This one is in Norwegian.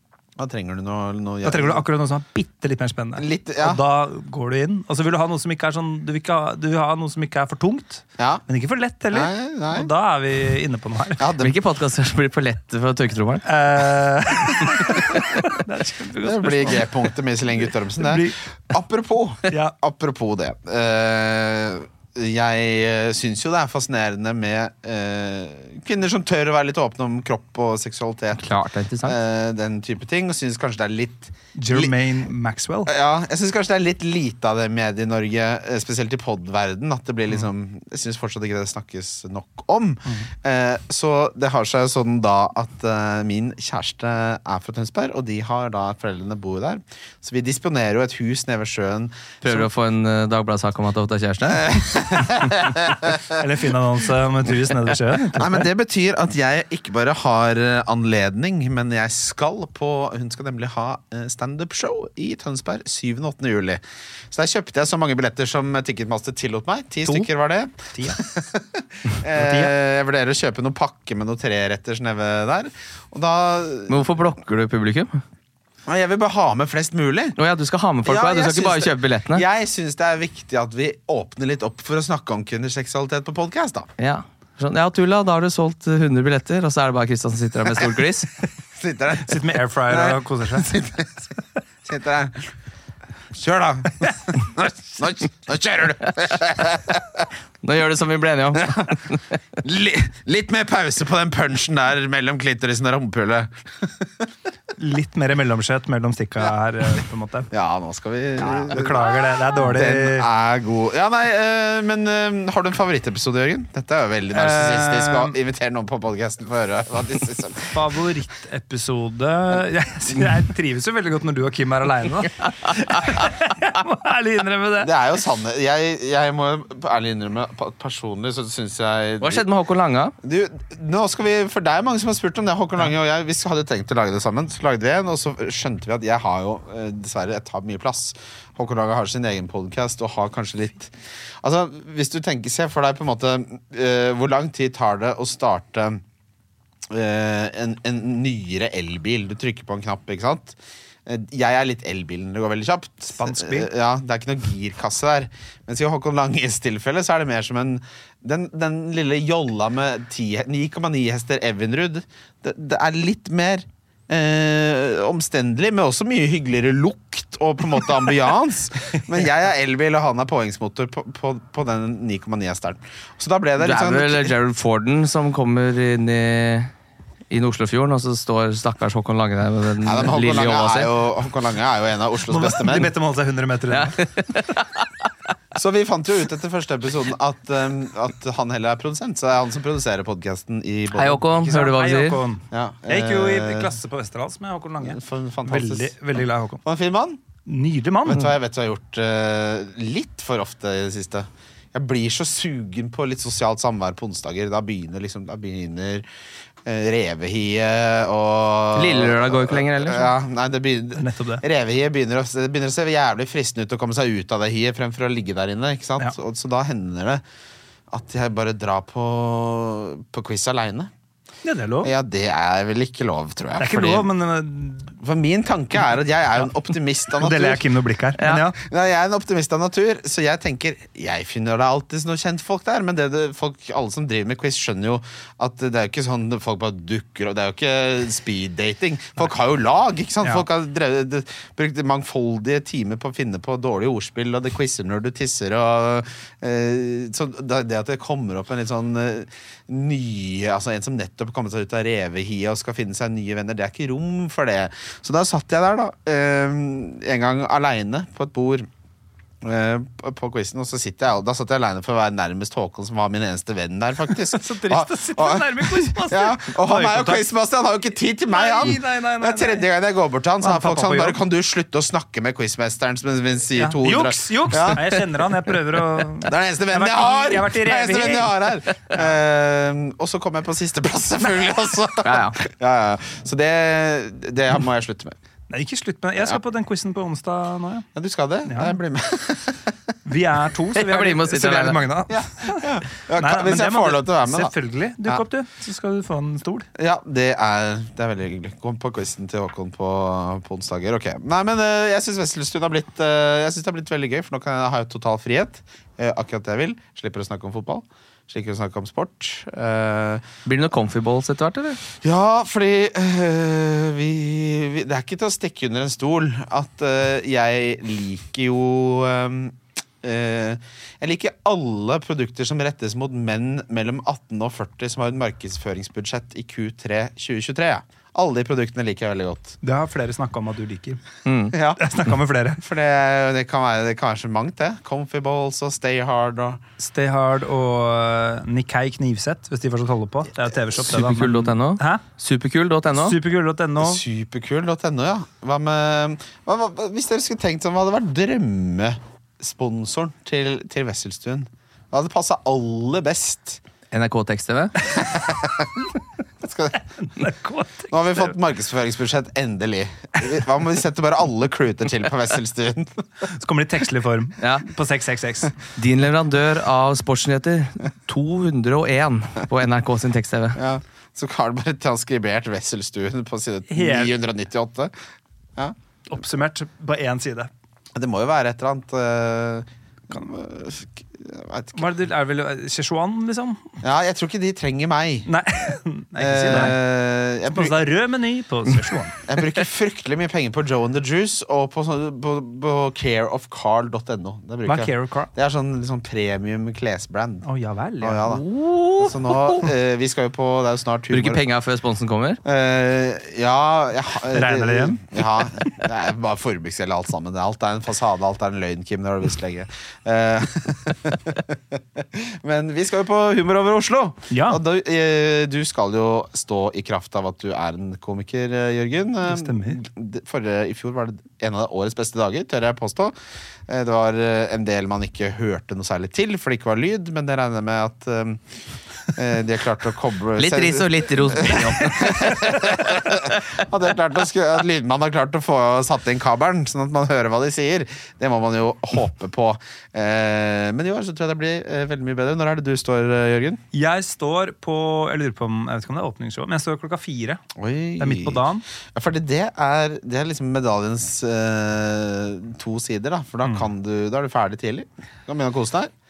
Da trenger du noe, noe Da trenger du akkurat noe som er bitte litt mer spennende. Litt, ja. Og da går du inn. Og så vil du ha noe som ikke er sånn Du vil, ikke ha, du vil ha noe som ikke er for tungt, Ja. men ikke for lett heller. Nei, nei. Og da er vi inne på noe her. Ja, det, Hvilke podkaster blir for lette for tørketrommelen? Eh, det blir G-punktet med Iselin Guttormsen. Det det. Apropos, Ja. apropos det. Eh, jeg eh, syns jo det er fascinerende med eh, kvinner som tør å være litt åpne om kropp og seksualitet. Klart det er interessant. Eh, den type ting. Og syns kanskje det er litt Jermaine Maxwell. Ja, jeg syns kanskje det er litt lite av det medie-Norge, eh, spesielt i podverden, at Mm. det blir liksom Jeg syns fortsatt ikke det snakkes nok om. Eh, så det har seg jo sånn da at eh, min kjæreste er fra Tønsberg, og de har da foreldrene bor der. Så vi disponerer jo et hus nede ved sjøen. Prøver du å få en eh, Dagbladet-sak om at du har fått deg kjæreste? Eller fin annonse om et hus nede ved sjøen. Nei, men Det betyr at jeg ikke bare har eh, anledning, men jeg skal på Hun skal nemlig ha eh, standup-show i Tønsberg 7. og 8. juli. Så der kjøpte jeg så mange billetter som Ticketmaster tillot meg. Ti To? stykker var det. Ti, ja. Eh, jeg vurderer å kjøpe noen pakke med noen sånn treretters nede der. Og da Men hvorfor blokker du publikum? Nei, Jeg vil bare ha med flest mulig. Å ja, du skal ha med folk Ja, på deg. Du jeg skal ikke bare syns det- kjøpe billettene. Jeg syns det er viktig at vi åpner litt opp for å snakke om kvinneseksualitet på podkast. Ja. Sånn, ja, Tulla, da har du solgt 100 billetter, og så er det bare Kristian som sitter her med stort glis. Sitter der. Sitter med air fryer og koser seg. Sitter der. Kjør, da! Nå, nå, nå kjører du! Nå gjør du som vi ble enige om. Li, litt mer pause på den punchen der mellom klitorisen og rumpehullet. Litt mer mellomskjøt mellom stikka her, eh, på en måte. Ja, nå skal vi Beklager det. Det er dårlig. Den er god. Ja, nei, eh, men eh, har du en favorittepisode, Jørgen? Dette er jo veldig narsissistisk å invitere noen på podkasten for å høre hva de syns om Favorittepisode jeg, altså, jeg trives jo veldig godt når du og Kim er aleine, da. Jeg må ærlig innrømme det. Det er jo sanne. Jeg, jeg må ærlig innrømme pa- personlig så syns jeg Hva skjedde med Håkon Langa? Du, nå skal vi, for det er mange som har spurt om det. Håkon Lange og jeg vi hadde tenkt å lage det sammen. Så lagde vi en, og så skjønte vi at jeg har jo eh, dessverre jeg tar mye plass. Håkon Lange har sin egen podkast og har kanskje litt Altså, Hvis du tenker, se for deg på en måte eh, Hvor lang tid tar det å starte eh, en, en nyere elbil? Du trykker på en knapp, ikke sant? Eh, Jeg er litt elbilen. Det går veldig kjapt. Spansk bil. Eh, Ja, Det er ikke noe girkasse der. Mens i Håkon Langes tilfelle så er det mer som en Den, den lille jolla med 10 9,9 hester Evinrud. Det, det er litt mer eh, omstendelig, men også mye hyggeligere lukt og på en måte ambiance. men jeg er elbil, og han er påhengsmotor på, på, på den 9,9 hesteren. Så da ble det Det litt er sånn vel Gerald Forden som kommer inn i inn Oslofjorden, og så står stakkars Håkon Lange der med den Nei, men Håkon lille Lange, jobba si. er jo, Håkon Lange er jo en av Oslos beste De menn. bedt om å holde seg 100 meter unna. Så vi fant jo ut etter første episoden at, um, at han heller er produsent. Så det er han som produserer podkasten i Hei, Håkon. Ikke sant? Hører du hva han Hei, sier? Håkon. Ja, Jeg gikk jo i eh, klasse på Westerdals med Håkon Lange. Fan- Fantastisk. Veldig, veldig glad i Håkon. Det var en fin mann. Nydelig mann. Vet du hva jeg vet du har gjort eh, litt for ofte i det siste? Jeg blir så sugen på litt sosialt samvær på onsdager. Da begynner liksom Da begynner eh, revehiet og Lille lørdag går jo ikke lenger heller, så. Ja, nei, det begynner, Nettopp det. Revehiet begynner å, det begynner å se jævlig fristende ut å komme seg ut av det hiet fremfor å ligge der inne. Ikke sant? Ja. Og, så da hender det at jeg bare drar på, på quiz aleine. Ja, det er lov. Ja, det er vel ikke lov, tror jeg. Det er ikke Fordi- lov, men eh, For min tanke er at jeg er jo en optimist av Nå natur. deler jeg Kim noe blikk her. Men ja. Nei, jeg er en optimist av natur, så jeg tenker Jeg finner det alltid noen kjentfolk der. Men det det, folk, alle som driver med quiz, skjønner jo at det er jo ikke sånn folk bare dukker opp. Det er jo ikke speeddating. Folk har jo lag, ikke sant? Ja. Folk har drevet, de, brukt mangfoldige timer på å finne på dårlige ordspill, og det quizer når du tisser og eh, Så det det at det kommer opp en litt sånn eh, nye Altså en som nettopp kommer seg ut av revehiet og skal finne seg nye venner, det er ikke rom for det. Så da satt jeg der, da, eh, en gang aleine på et bord. Eh, på- på quizen, og så sitter jeg, da satt jeg aleine for å være nærmest Håkon, som var min eneste venn der, faktisk. Så trist å sitte Og- og- nærme quizmaster. Ja, og han er jo Øyekontakt. quizmaster, han har jo ikke tid til meg, han! Nei, nei, nei, nei, det er tredje gang jeg går bort til han, så Han har folk tar på sånn bare jobb. Kan du slutte å snakke med quizmesteren som som sier Ja. 200 Juks! Juks! Ja. Nei, jeg kjenner han. Jeg prøver å Det er den eneste Jeg vennen har vært jeg i- har! jeg har vært i Det er den eneste revehier. vennen jeg har her Eh, Og så kom jeg på sisteplass, selvfølgelig, altså. Ja, ja. Ja, ja. Så det, det må jeg slutte med. Nei, ikke slutt med det. Jeg skal på den quizen på onsdag nå, ja. Ja, du skal det? Ja. Ja. Jeg blir med. Vi er to, så Jeg vi er, blir med og så sitter vi er alene. litt mange da. Ja. Ja. Ja, Nei, nei, men hvis det jeg må får du- lov til å være med, da. Selvfølgelig. Dukk Ja. opp, du. Så skal du få en stol. Ja, det er, det er veldig hyggelig. Kom på quizen til Håkon på, på onsdager. Ok, Nei, men eh, jeg syns Wesselstuen har blitt eh, Jeg synes det har blitt veldig gøy, for nå kan jeg ha total frihet. eh, akkurat det jeg vil. Slipper å snakke om fotball. Slipper å snakke om sport. Eh, Blir det noen comfyballs etter hvert, eller? ja, fordi øh, vi, vi Det er ikke til å stikke under en stol at øh, jeg liker jo øhm, øh, Jeg liker alle produkter som rettes mot menn mellom 18 og 40 som har et markedsføringsbudsjett i Q3 2023. Ja. Alle de produktene liker jeg veldig godt. Det har flere snakka om at du liker. Ja, Mm. Jeg snakket med flere. For det, det, kan være, det kan være så mangt, det. Comfy balls og Stay Hard og Stay Hard og eh, Nikkei Knivsett, hvis de fortsatt holder på. Det er jo TV-shop. det da, men- Superkul.no. Hæ? Superkul.no. Superkul.no. Superkul.no, ja. Hva med, hva, hva, hvis dere skulle tenkt sånn, hva hadde vært drømmesponsoren til, til Wesselstuen? Hva hadde passa aller best? NRK Tekst-TV. Skal, NRK. nå har vi fått markedsføringsbudsjett, endelig. Hva om vi setter bare alle kluter til på Wesselstuen? Så kommer det i tekstlig form. Ja. På 666. Din leverandør av sportsnyheter 201 på NRK sin tekst-TV. Ja, så har du bare transkribert Wesselstuen på side Helt. 998. Ja. Oppsummert på én side. Det må jo være et eller annet eh, Kan, Jeg vet ikke. hva er det, er det vel eh, Szechuan, liksom? Ja, jeg tror ikke de trenger meg. Nei. Nei, ikke si nei. Eh, jeg, Spons bruk, av rød meny på Szechuan. jeg bruker fryktelig mye penger på Joe and the Juice og på, sånn- på, på careofcarl.no. Det Hva bruker er jeg. Carol Car? Det er sånn liksom, premium klesbrand. Å ja vel. Å, ja da. Så nå, eh, vi skal jo på Det er jo snart humor. Bruker penga før sponsen kommer. Eh, ja jeg, ha- Regner det igjen? Ja. Det er bare formiksel alt sammen. Alt er en fasade, alt er en løgn, Kim. Det har du visst lenge. Eh, men vi skal jo på Humor over Oslo. Ja. Og da, eh, du skal jo stå i kraft av at du er en komiker, eh, Jørgen. Eh, Det stemmer. d- Forrige, I fjor var det en av årets beste dager, tør jeg påstå. Eh, Det var eh, en del man ikke hørte noe særlig til, for det ikke var lyd, men det regner jeg med at eh, eh, de har klart å koble Litt ris og litt ros. Hadde jeg klart å skru, at lydmannen har klart å få satt inn kabelen, sånn at man hører hva de sier. Det må man jo håpe på. Eh, men i år så tror jeg det blir eh, veldig mye bedre. Når er det du står, eh, Jørgen? Jeg står på Jeg lurer på om, jeg vet ikke om det er åpningsshow, men jeg står klokka fire. Oi. Det er midt på dagen. Ja, for det, det, er, det er liksom medaljens eh, to sider, da. For Mm. da, kan du, da er du ferdig tidlig. Du kan begynne å kose deg.